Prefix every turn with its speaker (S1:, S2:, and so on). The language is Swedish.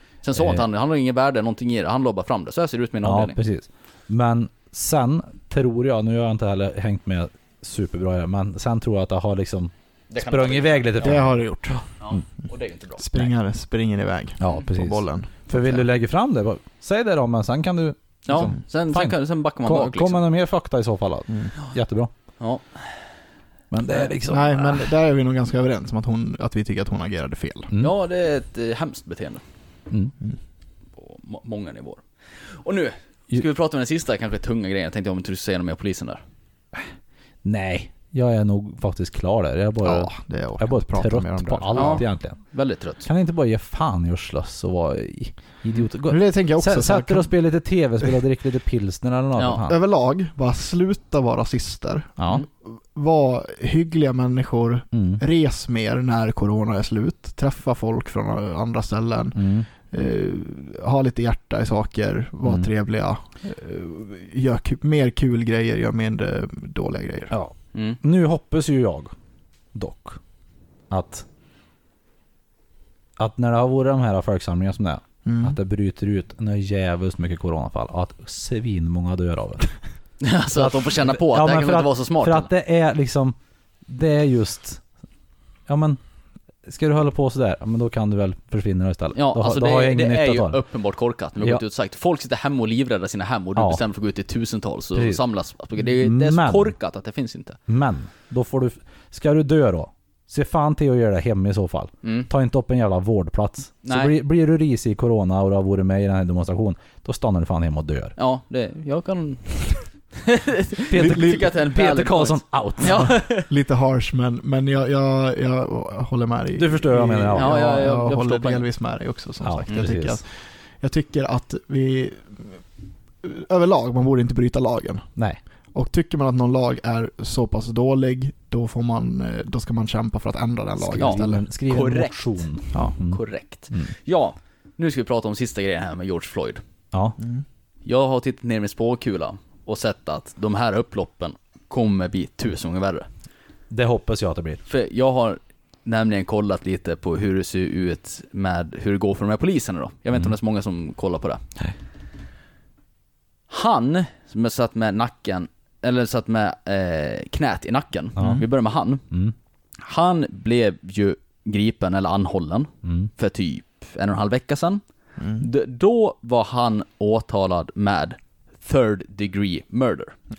S1: Sen sa han att han, han har ingen värde, någonting i det. Han la bara fram det. Så här ser det ut med min
S2: ja
S1: avdelning.
S2: precis. Men sen tror jag, nu har jag inte heller hängt med superbra i det, men sen tror jag att det har liksom
S1: Det kan
S2: sprungit
S1: inte-
S2: iväg lite.
S3: Det
S2: Ja,
S3: har du gjort.
S1: Ja, och det är ju inte bra.
S3: Springare springer iväg
S2: ja
S3: på
S2: precis.
S3: bollen.
S2: Mm. För vill du lägga fram det, bara, säg det då men sen kan du,
S1: Ja,
S2: Liksom.
S1: sen, sen,
S2: Fine.
S1: kan, sen backar man
S2: ko-
S1: bak
S2: komma
S1: liksom.
S2: med mer fakta i så fall. då.
S3: Mm.
S2: Jättebra.
S1: Ja.
S2: Men det är liksom...
S3: Nej, men där är vi nog ganska överens om att, hon, att vi tycker att hon agerade fel.
S2: Mm.
S1: ja, det är ett eh, hemskt beteende
S2: Mm.
S1: på må- många nivåer. Och nu, ska vi prata om den sista kanske tunga grejen? Jag tänkte om du skulle säga något mer om polisen där.
S2: Nej, jag är nog faktiskt klar där. Jag är bara,
S3: Ja, det är
S2: eh, jag är bara trött
S3: mer om det
S2: på
S3: här.
S2: allt
S1: Ja.
S2: egentligen.
S1: Väldigt trött.
S2: Kan jag inte bara ge fan i att slåss och vara i- idiot? Gå,
S3: Men det tänker jag också.
S2: sä-
S3: så här,
S2: sätt er och spela lite tv-spel och drick lite pilsner eller något.
S1: Ja.
S2: för fan.
S3: Överlag, bara sluta vara rasister.
S2: Ja.
S3: Var hyggliga människor.
S2: Mm.
S3: Res mer när corona är slut. Träffa folk från andra ställen.
S2: Mm.
S3: Eh, ha lite hjärta i saker, var
S2: Mm.
S3: trevliga, eh, gör ku- mer kul grejer, gör mindre dåliga grejer.
S2: ja.
S1: Mm.
S2: Nu hoppas ju jag dock att att när det har varit de här folksamlingarna som det är,
S3: Mm.
S2: att det bryter ut något jävligt mycket coronafall och att svinmånga dör av det.
S1: alltså att de får känna på att
S2: Ja,
S1: det här
S2: men
S1: kanske
S2: för
S1: inte var så smart.
S2: För att det är liksom, det är just, ja men, ska du hålla på sådär, ja men då kan du väl försvinna istället.
S1: Ja,
S2: då, har-
S1: alltså
S2: då
S1: det,
S2: har
S1: är-
S2: jag ingen
S1: det är ju
S2: nytta av det.
S1: uppenbart korkat. Nu har
S2: Ja.
S1: gått ut och sagt. Folk sitter hemma och livräddar sina hem och du
S2: Ja.
S1: bestämmer för att gå ut i tusentals och
S2: Precis.
S1: samlas. Alltså, Det är, det är så
S2: Men-
S1: korkat att det finns inte.
S2: Men, då får du, ska du dö då, se fan till att göra det hemma i så fall.
S1: Mm.
S2: Ta inte upp en jävla vårdplats.
S1: Nej.
S2: Så blir, blir du risig i corona och du har varit med i den här demonstrationen, då stannar du fan hemma och dör.
S1: Ja, det, jag kan...
S2: Peter-
S1: tycker att det är en
S2: Peter
S1: valid
S2: Karlsson
S1: point.
S2: out!
S1: Ja,
S3: Lite harsh men, men jag, jag, jag håller med dig.
S2: Du förstår vad jag menar, ja.
S1: Ja,
S3: Ja,
S1: ja,
S3: jag,
S1: jag- jag förstår
S3: håller
S1: poängen.
S3: delvis med dig också som
S2: Ja,
S3: sagt.
S2: mm,
S3: Jag tycker,
S2: precis.
S3: att, jag tycker att vi överlag, man borde inte bryta lagen.
S2: Nej.
S3: Och tycker man att någon lag är så pass dålig, då, får man, eh, då ska man kämpa för att ändra den lagen
S1: Ja.
S2: Skriv,
S3: istället.
S2: en- skriv en
S1: Korrekt.
S2: motion.
S3: Ja.
S2: Mm.
S1: korrekt.
S2: Mm.
S1: Ja, nu ska vi prata om sista grejen här med George Floyd.
S2: Ja.
S3: Mm.
S1: Jag har tittat ner i min spåkula och sett att de här upploppen kommer bli tusen gånger värre.
S2: Det hoppas jag att det blir.
S1: För jag har nämligen kollat lite på hur det ser ut med hur det går för de här poliserna då. Jag vet inte om det är så många som kollar på det.
S2: Nej.
S1: Han som är satt med nacken, eller satt med eh, knät i nacken. Vi börjar med han.
S2: Mm.
S1: Han blev ju gripen eller anhållen
S2: Mm.
S1: för typ en och en halv vecka sedan. D- då var han åtalad med third degree murder.